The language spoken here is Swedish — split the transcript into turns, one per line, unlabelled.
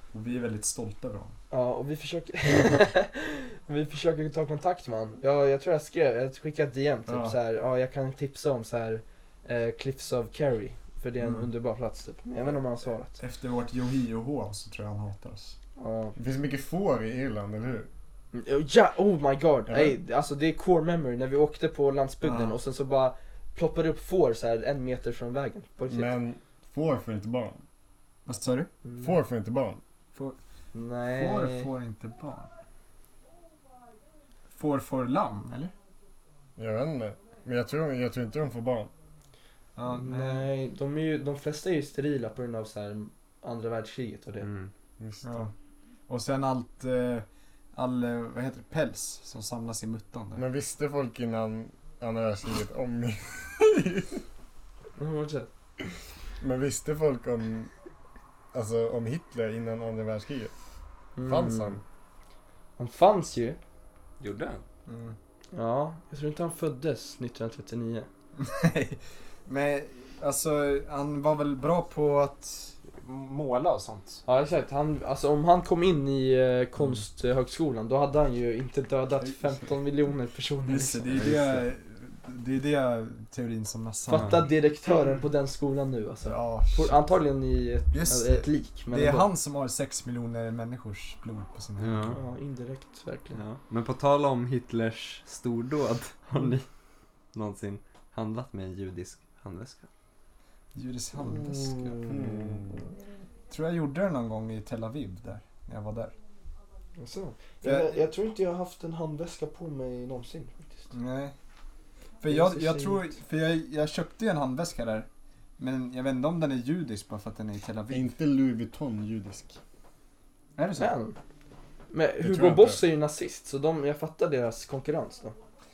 och vi är väldigt stolta över honom.
Ja, och vi försöker Vi försöker ta kontakt med honom. Jag, jag tror jag skrev, jag skickade ett DM typ
Ja.
så här, ja jag kan tipsa om så här eh, Cliffs of Kerry. För det är en
Mm.
underbar plats typ. Men Jag vet inte om han har svarat.
Efter vårt Yohio-hån så tror jag han hatar oss.
Ja.
Det finns mycket får i Irland, eller hur?
Ja, oh my god.
Ja.
Ey, alltså det är core memory när vi åkte på landsbygden
Ja.
och sen så bara ploppade upp får så här en meter från vägen. På riktigt.
Men får får inte barn.
Vad sa du?
Mm.
Får får inte barn.
Nej.
Får får inte barn. Får får lamm, eller?
Jag vet inte. Men jag tror, jag tror inte de får barn.
Ja,
Mm. Nej, de, är ju, de flesta är ju sterila på grund av så här andra världskriget och det.
Mm.
Visst.
Ja. Och sen allt, eh, all, eh, vad heter det, päls som samlas i muttan där.
Men visste folk innan andra världskriget om...
Mm. fortsätt.
Men visste folk om... Alltså om Hitler innan andra världskriget? Fanns han?
mm. Han fanns ju.
Gjorde han?
Mm.
Ja, jag tror inte han föddes 1939.
Nej. Men alltså, han var väl bra på att måla och sånt.
Ja exakt, han, alltså om han kom in i eh, konsthögskolan då hade han ju inte dödat 15 miljoner personer.
Just det,
Liksom.
det är det, det, är det teorin som nästan...
Fatta direktören på den skolan nu alltså.
Ja,
Får-
shit.
Antagligen i ett,
Just
ett lik. Men
det är
ändå.
han som har sex miljoner människors blod på sin hand.
Ja.
Ja, indirekt verkligen.
ja. Men på tal om Hitlers stordåd, har ni någonsin handlat med en judisk handväska?
Judisk handväska.
Mm.
Tror jag gjorde det någon gång i Tel Aviv där, när jag var där.
Alltså,
Jag-
jag, jag tror inte jag har haft en handväska på mig någonsin faktiskt.
Nej. För
Det är
jag,
så
jag tror,
fint.
för jag, jag köpte ju en handväska där. Men jag vet inte om den är judisk bara för att den är i Tel
Är
Aviv.
inte Louis Vuitton judisk?
Är det så?
Men, men
tror
Hugo
jag
Boss
inte.
är ju nazist så de, jag fattar deras konkurrens då.